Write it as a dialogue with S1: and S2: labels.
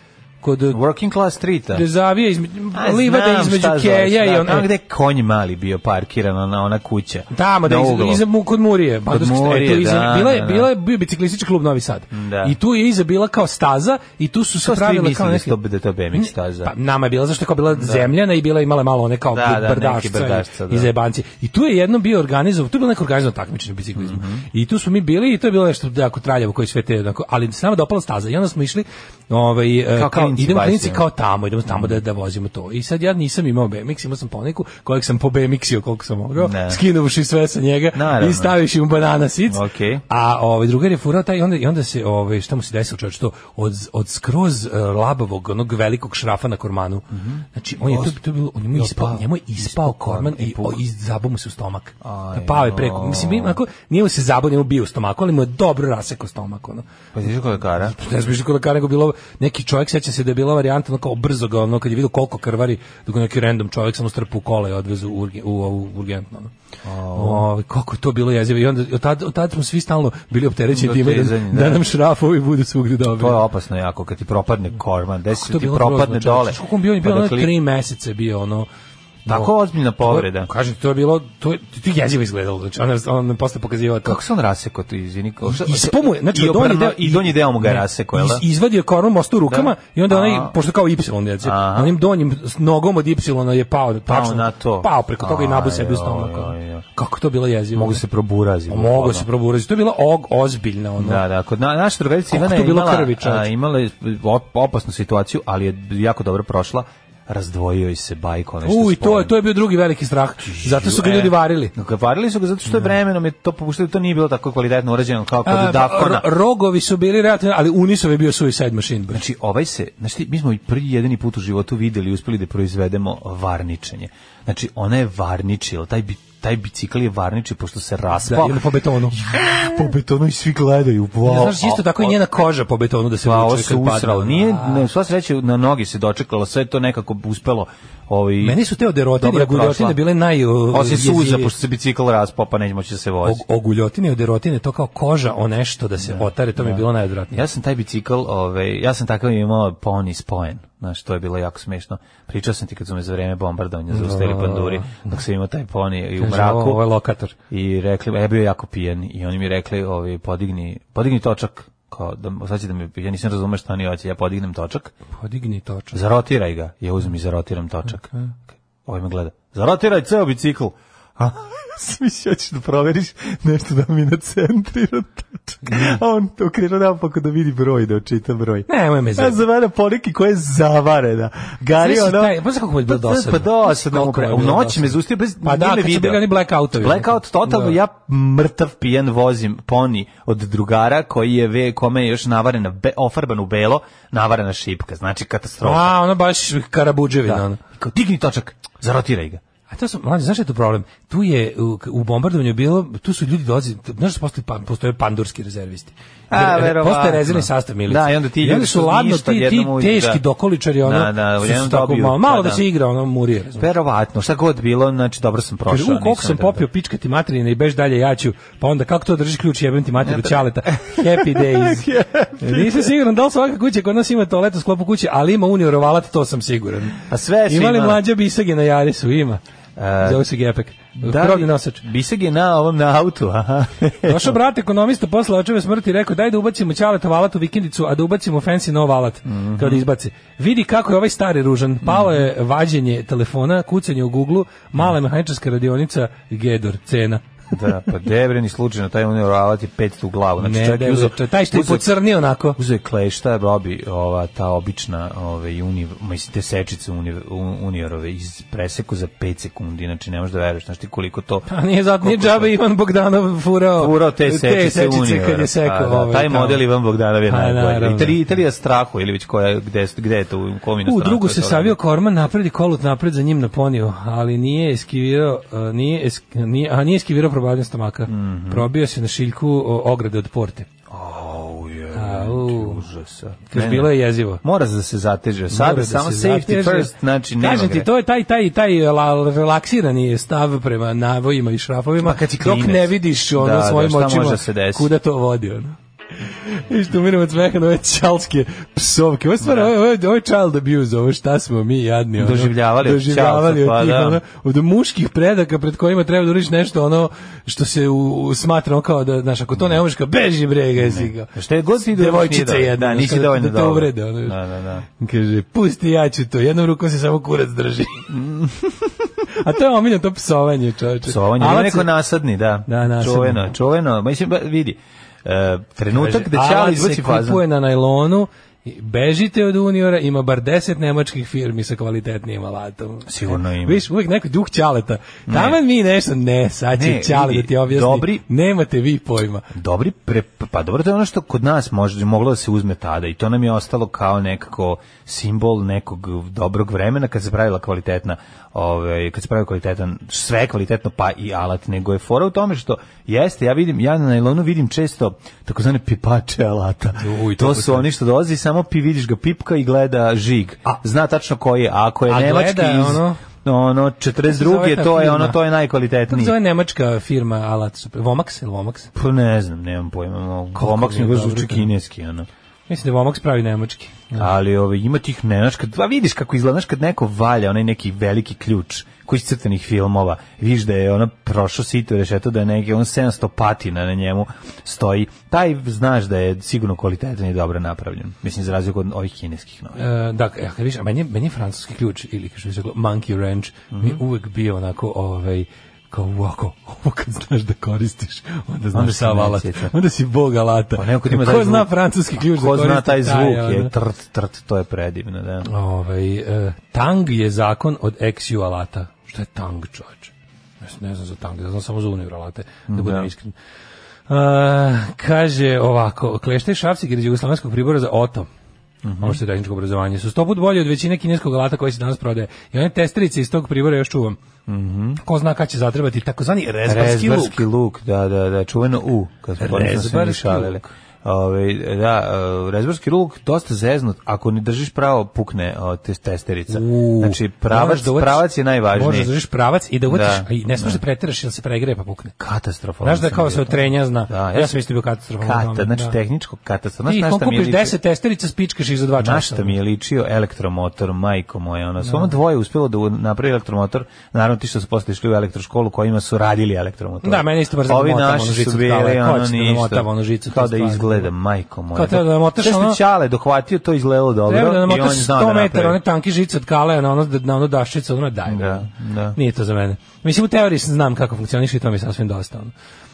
S1: kod eh,
S2: Working Class Streeta.
S1: gde zavija između
S2: A,
S1: livade
S2: Pa znam
S1: između
S2: šta zoveš,
S1: Keja i
S2: da, e,
S1: on
S2: tamo gde je konj mali bio parkiran, ona, ona kuća.
S1: Tamo da
S2: Na
S1: iz,
S2: uglu.
S1: iza mu kod Murije, pa Bandurski
S2: Murije,
S1: eto, e, iza,
S2: da,
S1: bila je
S2: da, da.
S1: bila je bio biciklistički klub Novi Sad.
S2: Da.
S1: I tu je iza bila kao staza i tu su se
S2: To ste vi
S1: pravile kao
S2: mislili da
S1: neki
S2: to bude to BMX staza.
S1: Pa nama je bila zašto je kao bila zemljana i bila je imala malo one kao
S2: Da, da, neki
S1: brdašca,
S2: brdašca, da.
S1: i zajebanci. I tu je jedno bio organizovan, tu je bilo neko organizovano takmičenje u biciklizmu.
S2: Mhm.
S1: I tu smo mi bili i to je bilo nešto jako traljavo koji sve te jednako, ali se nama dopala staza i onda smo išli ovaj e,
S2: Kao klinci Mhm.
S1: idemo klinici
S2: bajsimo.
S1: kao tamo, idemo tamo da da vozimo to. I sad ja nisam imao BMX, imao sam poneku kojeg sam po BMX-io koliko sam mogao,
S2: Ne.
S1: skinuoši sve sa njega
S2: Naravno.
S1: i staviš im banana sic.
S2: Okej.
S1: A ovaj drugar je furao taj i onda i onda se ovaj šta mu se desilo čoveče to od od skroz eh, labavog onog velikog šrafa na kormanu. Znači on je to to je bilo on je mu ispao, njemu je ispao korman i, o, i zabao mu se u stomak.
S2: Aj,
S1: Pao je preko. Mislim ima onako nije mu se zabao, nije mu bio u stomaku, ali mu je dobro rasekao stomak ono.
S2: Pa ti kako je kara?
S1: Ne znam više kod lekara, nego bilo neki čovjek seća se da je bila varijanta ono kao brzo ga ono kad je video koliko krvari dok ga neki random čovjek samo strpu u kola i odvezu u, urge- u, ovu urgentno. Ono. Ovaj, kako je to bilo jezivo i onda od tad, od tad smo svi stalno bili opterećeni
S2: Do
S1: time da,
S2: tezanja,
S1: da,
S2: da.
S1: nam šrafovi budu svugdje dobri.
S2: To je opasno jako, kad ti propadne korman,
S1: Kako
S2: desi
S1: je
S2: ti
S1: bilo
S2: propadne
S1: grozno, čoveče.
S2: dole.
S1: znači? Znaš Koliko on bio, on je bio
S2: pa
S1: ono
S2: da klik-
S1: tri meseca je bio ono
S2: Tako
S1: ono,
S2: ozbiljna povreda.
S1: To, kažem, ti, to je bilo, to je, to je jezivo izgledalo, znači, on, on nam posle pokazivao to.
S2: Kako se on raseko tu, izvini? kao šta-
S1: Ispao mu je, znači
S2: I,
S1: od donji
S2: obrno,
S1: deo,
S2: i donji deo mu ga
S1: ne,
S2: raseko, jel da?
S1: iz- izvadio koronu ostao u rukama
S2: Da.
S1: i onda onaj,
S2: A.
S1: pošto kao Y djece,
S2: Aha.
S1: onim donjim s- nogom od Y je pao, tačno,
S2: na to.
S1: pao preko toga i nabu sebi u
S2: Aj,
S1: stomak. ono.
S2: aj, aj.
S1: Kako to bilo jezivo. Pa
S2: Mogu se proburazi.
S1: Mogu se proburaziti. To je bila og, ozbiljna ono.
S2: Da, da, kod na, naša drugarica
S1: Koliko
S2: Ivana
S1: to
S2: je
S1: bilo
S2: imala,
S1: krvi, čoveče?
S2: a, imala je op- opasnu situaciju, ali je jako dobro prošla. Razdvojio joj se bajko, nešto
S1: Uj, to je,
S2: sporedno.
S1: to je bio drugi veliki strah. Zato su ga
S2: E,
S1: ljudi varili.
S2: Ga varili su ga zato što je vremenom je to popuštili, to nije bilo tako kvalitetno urađeno kao kod
S1: A, pa,
S2: Dafkona.
S1: ro- rogovi su bili relativno, ali Unisov je bio suicide machine. bre.
S2: Znači, ovaj se, znači, mi smo i prvi i jedini put u životu videli i uspeli da proizvedemo varničenje. Znači, ona je varničila, taj, bi, taj bicikl je varničio pošto se
S1: Da,
S2: raspao.
S1: ili po betonu. pa,
S2: po betonu i svi gledaju. Wow.
S1: Znaš, isto tako i njena koža po betonu da se
S2: Pa, ovo
S1: vuče
S2: se
S1: kad padne,
S2: usralo.
S1: ono.
S2: Nije,
S1: A.
S2: na sva sreća, na noge se dočekalo, sve je to nekako uspelo. Ovaj,
S1: Meni su te oderotine
S2: dobro
S1: i
S2: je prošla.
S1: guljotine bile naj... uh,
S2: Osim suza,
S1: jezivije.
S2: pošto se bicikl raspao, pa neće moći da se vozi.
S1: Og- oguljotine i oderotine, to kao koža o nešto da se otare, to mi je bilo najodvratnije.
S2: Ja sam taj bicikl, ovaj, ja sam takav imao poni spojen. Znaš, to je bilo jako smešno. Pričao sam ti kad su me za vreme bombardovanja zaustavili panduri, dok sam imao taj poni i u
S1: Kaže,
S2: mraku.
S1: Ovo, ovo je lokator.
S2: I rekli, a ja bio jako pijen i oni mi rekli, ovaj, podigni, podigni točak. Kao, da, sad će da mi, ja nisam razumeo šta oni hoće, ja podignem točak,
S1: Podigni točak.
S2: zarotiraj ga. Ja uzmem i zarotiram točak. Ovaj me gleda, zarotiraj ceo bicikl. A, smišlja ćeš da proveriš nešto da mi nacentrira točak. A on okrenuo napako da vidi broj, da očita broj.
S1: Nemoj me
S2: Ja
S1: zezati.
S2: zavara poneki koja je zavarena. Gari
S1: Znaš
S2: ono...
S1: taj- pa znaš kako mu je bilo
S2: Pa, pa,
S1: dosadno?
S2: Pa dosadno mu
S1: Koliko mu je
S2: pre- U
S1: bilo
S2: noći
S1: dosadno?
S2: me zustio bez...
S1: Pa da,
S2: nije me
S1: kad su
S2: video.
S1: bili oni blackoutovi.
S2: Blackout totalno,
S1: Da.
S2: ja mrtav pijen vozim poni od drugara koji je ve, kome je još navarena, be, ofarban u belo, navarena šipka. Znači katastrofa.
S1: A, ono baš karabuđevina.
S2: Da.
S1: ono.
S2: I Kao, digni točak, zarotiraj ga.
S1: A to su, mlađe, znaš što je tu problem? Tu je u, u bombardovanju bilo, tu su ljudi dolazi, znaš što postoje, pa- postoje pandurski rezervisti.
S2: A,
S1: Jer, e,
S2: verovatno.
S1: Postoje rezervni sastav milice.
S2: Da, i onda ti ljudi
S1: su
S2: su
S1: ladno,
S2: ništa,
S1: ti, ti
S2: jednom uđu,
S1: teški
S2: da.
S1: dokoličari, ono,
S2: Da, da,
S1: su- su
S2: jednom
S1: tako
S2: dobiju,
S1: malo, malo
S2: pa
S1: da
S2: da.
S1: se igra, ono, murije. razumeš?
S2: Verovatno, šta god bilo, znači dobro sam prošao.
S1: Kaže, u, koliko
S2: nisam
S1: sam
S2: da-
S1: popio pička ti materina i beš dalje ja ću, pa onda kako to držiš ključ jebem ti materinu ćaleta, happy days. Nisam siguran da li svaka kuća kod nas ima toalet u sklopu kuće, ali ima unio rovalat, to sam siguran.
S2: A sve su
S1: Ima li
S2: imali.
S1: mlađa bisage na Jarisu? Ima.
S2: E,
S1: Zove se Gepek.
S2: Da,
S1: Krovni nosač.
S2: Biseg je na ovom na autu, aha.
S1: Došao brat ekonomista posle očeve smrti i rekao daj da ubacimo ćaleta valat u vikendicu, a da ubacimo fancy nov alat, kao da izbaci. Vidi kako je ovaj stari ružan. Palo je vađenje telefona, kucanje u Google, mala mehaničarska radionica, Gedor, cena.
S2: da, pa debren i slučajno taj unio ravati pet tu glavu. Znači,
S1: Ne,
S2: čak
S1: da
S2: je uzeo,
S1: taj što je
S2: uzeo-
S1: pocrnio onako.
S2: Uzeo je klešta, robi ova, ta obična ove, univ, mislim, te sečice univ, un- uniorove iz preseku za 5 sekundi, znači ne možeš da veruješ, znači ti koliko to...
S1: A nije zato, nije
S2: koliko to-
S1: džabe Ivan Bogdanov furao,
S2: Furao te sečice, uniora.
S1: kad je
S2: Pa,
S1: sekao.
S2: da,
S1: ovaj,
S2: taj
S1: tamo.
S2: model Ivan Bogdanov je
S1: Pa,
S2: najbolji.
S1: naravno.
S2: Italija, Italija strahu ili već koja, gde, gde je to, u
S1: U
S2: kom inostranstvu
S1: drugu
S2: je
S1: se
S2: to
S1: savio
S2: rađeno?
S1: Korman napred i Kolut napred za njim naponio, ali nije eskivirao, uh, nije, esk, nije, a nije eskivirao probavljanje stomaka.
S2: Mhm.
S1: Probio se na šiljku o, ograde od porte.
S2: Au, je,
S1: Au.
S2: ti užasa.
S1: Kaže,
S2: Ne,
S1: bilo
S2: ne.
S1: je jezivo.
S2: Mora da se zateže. Sada
S1: Mora da
S2: samo
S1: se
S2: safety
S1: zateže.
S2: first, znači nema
S1: Kažem ti,
S2: greške.
S1: to je taj, taj, taj e, la- relaksirani stav prema navojima i šrafovima,
S2: Pa kad si
S1: dok
S2: klinec.
S1: ne vidiš ono
S2: Da, da,
S1: svojim
S2: šta može
S1: očima
S2: da se desi.
S1: kuda to vodi. Ono. I što umiramo od smeha na ove čalske psovke. Ovo je stvarno, ovo, je- ovo, je- ovo je child abuse, ovo šta smo mi jadni. Ono,
S2: Doživljavali od
S1: doživljavali
S2: čalca,
S1: od
S2: pa
S1: tih,
S2: da.
S1: ono, od muških predaka pred kojima treba da uriš nešto ono što se u, u, smatrano kao da, znaš, ako to ne umeš, kao beži brega, jesi ga.
S2: Šta je god ti dobro,
S1: Devojčica
S2: nije dobro.
S1: jedna,
S2: Da,
S1: znaš,
S2: nisi
S1: da-
S2: dovoljno
S1: da te
S2: dobro.
S1: uvrede, ono,
S2: Da, da, da.
S1: Kaže, pusti ja ću to, jednom rukom se samo kurac drži. A to je omiljeno to psovanje, čoveče.
S2: Psovanje, ima
S1: Alat
S2: neko
S1: se-
S2: nasadni, da.
S1: Da, nasadni.
S2: Čuveno, čuveno. Mislim, ba- vidi, e,
S1: kaže,
S2: trenutak da
S1: alat
S2: Ćala
S1: se
S2: izbaci fazan.
S1: kupuje na najlonu, i bežite od Uniora, ima bar 10 nemačkih firmi sa kvalitetnijim alatom.
S2: Sigurno ima.
S1: Viš, uvijek neko duh ćaleta. Taman mi nešto, ne, sad će
S2: Ne,
S1: ćale da
S2: vidi,
S1: ti objasni.
S2: dobri-
S1: Nemate vi pojma.
S2: Dobri, pre, pa dobro, to je ono što kod nas može, moglo da se uzme tada i to nam je ostalo kao nekako simbol nekog dobrog vremena kad se pravila kvalitetna, ovaj, kad se pravio kvalitetan, sve je kvalitetno pa i alat, nego je fora u tome što jeste, ja vidim, ja na najlonu vidim često takozvane pipače alata.
S1: Uj,
S2: to
S1: to
S2: su oni što dolazi, i samo pi, vidiš ga pipka i gleda žig. Zna tačno koji je, a ako je
S1: A
S2: nemački
S1: gleda,
S2: iz,
S1: ono-
S2: ono, 42.
S1: ta
S2: to je
S1: firma?
S2: ono, to
S1: Kako
S2: je
S1: se
S2: najkvalitetniji.
S1: zove nemačka firma alat? Vomax ili Vomax?
S2: Pa ne znam, nemam pojma. Glomak
S1: mi je
S2: mi baš
S1: dobro
S2: zvuči
S1: to.
S2: kineski, ono.
S1: Mislim da Vomax pravi nemački.
S2: Ali ove, ima tih nenaš, kad, a vidiš kako izgleda, znaš kad neko valja onaj neki veliki ključ koji iz crtenih filmova, vidiš da je ono prošao sito rešeto da je neki on 700 patina na njemu stoji, taj znaš da je sigurno kvalitetan i dobro napravljen. Mislim, za razliku od ovih kineskih novina.
S1: E, da, ja kad vidiš, a meni, je- meni je francuski ključ ili kako se zove Monkey Wrench, mi je
S2: Mhm.
S1: uvek bio onako ovaj kao ovako, ovo kad znaš da koristiš, onda znaš
S2: Onda si
S1: sav alat,
S2: najsjeća.
S1: onda si bog alata.
S2: Pa neko ko ima
S1: ko
S2: taj zvuk.
S1: zna francuski ključ da
S2: Ko
S1: koristi,
S2: zna taj zvuk,
S1: ono.
S2: je trt, trt, to je predivno, da.
S1: Ovaj, e, tang je zakon od XU alata. Šta je tang, čovječ? Ja se ne znam za tang, ja znam samo za univro alate, da budem iskren. E, kaže ovako, klešta i šafsik iz jugoslovenskog pribora za oto.
S2: Mhm.
S1: Ovo što je tehničko obrazovanje. Su sto put bolje od većine kineskog alata koji se danas prodaje. I one testerice iz tog pribora još čuvam. Ko zna kad će zatrebati takozvani rezbarski,
S2: Mhm. Rezbarski
S1: luk.
S2: luk, da, da, da, čuveno U, kad smo to nisam se ni
S1: Rezbarski
S2: šalili.
S1: luk.
S2: Ove, da, e, rezbarski luk dosta zeznut, ako ne držiš pravo, pukne o, te, testerica.
S1: U,
S2: znači,
S1: moraš
S2: pravac,
S1: da uvaciš-
S2: pravac je
S1: Možeš
S2: najvažniji.
S1: da držiš pravac i da uvaciš,
S2: Da,
S1: a i ne smiješ da
S2: da.
S1: preteraš ili se pregreje pa pukne.
S2: Katastrofa.
S1: Znaš da kao se od trenja zna.
S2: Da,
S1: ja, sam isto bio katastrofalno.
S2: Kata,
S1: domen,
S2: znači
S1: da.
S2: tehničko katastrofa.
S1: Ti
S2: Znaš na
S1: kom
S2: šta mi je
S1: kupiš
S2: ličio?
S1: 10 testerica, spičkaš ih za dva
S2: Na
S1: časa.
S2: šta mi je ličio elektromotor, majko moja, ona, samo dvoje uspjelo da u- napravi elektromotor, naravno ti što su posle išli u elektroškolu kojima su radili elektromotor.
S1: Da, mene isto brzo
S2: Ovi
S1: motam, ono,
S2: naši
S1: žicu
S2: su
S1: kao
S2: bili,
S1: lek,
S2: ono,
S1: hoćete da
S2: ništa,
S1: motam, ono, žicu,
S2: kao
S1: to
S2: da
S1: stvar.
S2: izgleda, majko moja.
S1: Kao treba da namotaš,
S2: Sve što
S1: ono-
S2: je Ćale dohvatio, to izgledalo dobro,
S1: Treba da
S2: i on
S1: namotaš
S2: je znao
S1: 100
S2: da
S1: metara, one
S2: napravi.
S1: tanki žice od kale na ono, na ono daščice, ono daj. mi.
S2: Da, da.
S1: Nije to za mene. Mislim, u teoriji sam znam kako funkcioniš i to mi je sasvim dosta. Ono.